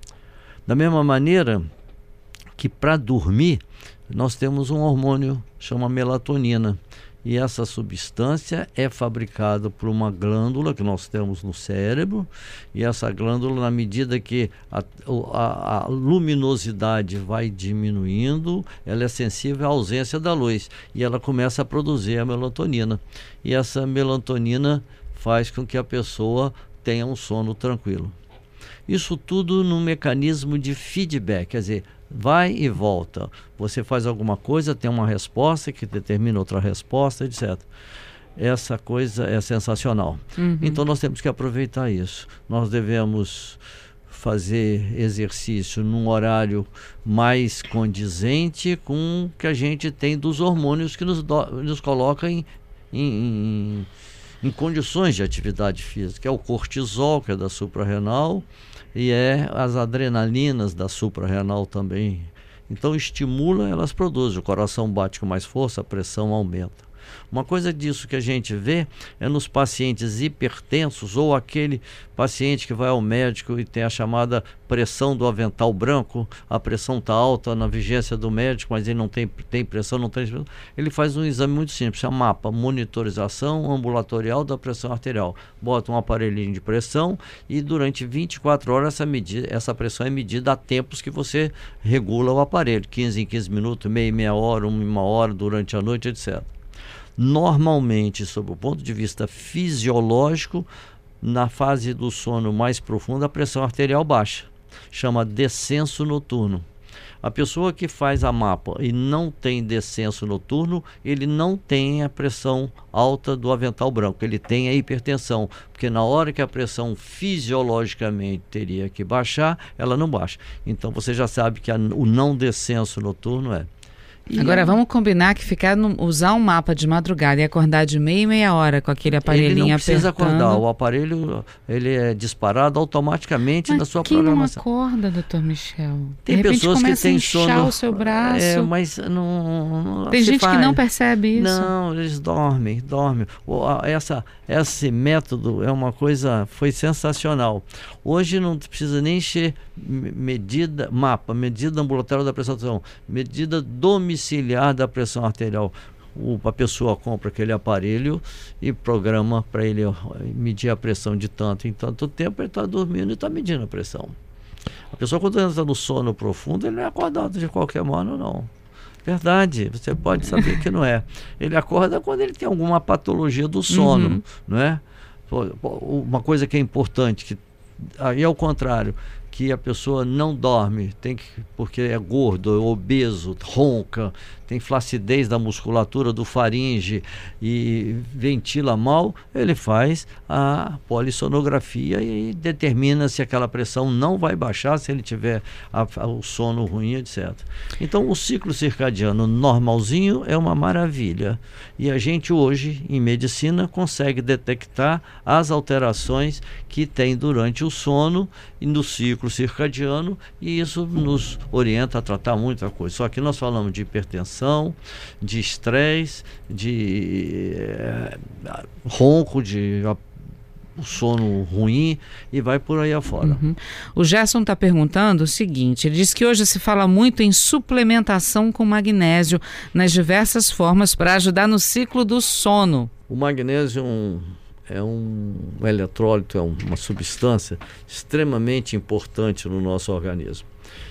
Da mesma maneira que para dormir, nós temos um hormônio chama melatonina e essa substância é fabricada por uma glândula que nós temos no cérebro, e essa glândula, na medida que a, a, a luminosidade vai diminuindo, ela é sensível à ausência da luz e ela começa a produzir a melatonina. E essa melatonina faz com que a pessoa tenha um sono tranquilo. Isso tudo num mecanismo de feedback, quer dizer, vai e volta. Você faz alguma coisa, tem uma resposta que determina outra resposta, etc. Essa coisa é sensacional. Uhum. Então nós temos que aproveitar isso. Nós devemos fazer exercício num horário mais condizente com o que a gente tem dos hormônios que nos, do, nos coloca em, em, em, em condições de atividade física. É o cortisol, que é da suprarrenal, e é as adrenalinas da suprarrenal também. Então estimula, elas produzem, o coração bate com mais força, a pressão aumenta. Uma coisa disso que a gente vê é nos pacientes hipertensos ou aquele paciente que vai ao médico e tem a chamada pressão do avental branco, a pressão está alta na vigência do médico, mas ele não tem, tem pressão, não tem Ele faz um exame muito simples, é mapa, monitorização ambulatorial da pressão arterial. Bota um aparelhinho de pressão e durante 24 horas essa, medida, essa pressão é medida a tempos que você regula o aparelho, 15 em 15 minutos, meia, meia hora, uma hora durante a noite, etc. Normalmente, sob o ponto de vista fisiológico, na fase do sono mais profundo, a pressão arterial baixa. Chama descenso noturno. A pessoa que faz a mapa e não tem descenso noturno, ele não tem a pressão alta do avental branco, ele tem a hipertensão, porque na hora que a pressão fisiologicamente teria que baixar, ela não baixa. Então você já sabe que a, o não descenso noturno é E Agora é- vamos combinar que ficar no- usar um mapa de madrugada e acordar de meia e meia hora com aquele aparelhinho ele não precisa apertando. acordar, o aparelho ele é disparado automaticamente Mas na sua quem programação. não acorda, doutor Michel? Tem pessoas que têm sono. o seu braço. É, mas não. não Tem gente que faz. não percebe isso. Não, eles dormem, dormem. Essa, esse método é uma coisa, foi sensacional. Hoje não precisa nem encher me- medida, mapa, medida ambulatória da arterial, medida domiciliar da pressão arterial. O, a pessoa compra aquele aparelho e programa para ele medir a pressão de tanto em tanto tempo, ele está dormindo e está medindo a pressão. A pessoa quando entra no sono profundo, ele não é acordado de qualquer modo, não. Verdade, você pode saber que não é. Ele acorda quando ele tem alguma patologia do sono, Uhum. não é? Uma coisa que é importante, que aí ao contrário, que a pessoa não dorme, tem que, porque é gordo, é obeso, ronca, tem flacidez da musculatura do faringe e ventila mal, ele faz a polissonografia e determina se aquela pressão não vai baixar, se ele tiver a- a- o sono ruim, etc. Então, o ciclo circadiano normalzinho é uma maravilha. E a gente hoje, em medicina, consegue detectar as alterações que tem durante o sono e no ciclo circadiano, e isso nos orienta a tratar muita coisa. Só que nós falamos de hipertensão, de estresse, de eh, ronco, de ah, sono ruim e vai por aí afora. Uhum. O Gerson está perguntando o seguinte: ele diz que hoje se fala muito em suplementação com magnésio nas diversas formas para ajudar no ciclo do sono. O magnésio é um, é um eletrólito, é um- uma substância extremamente importante no nosso organismo.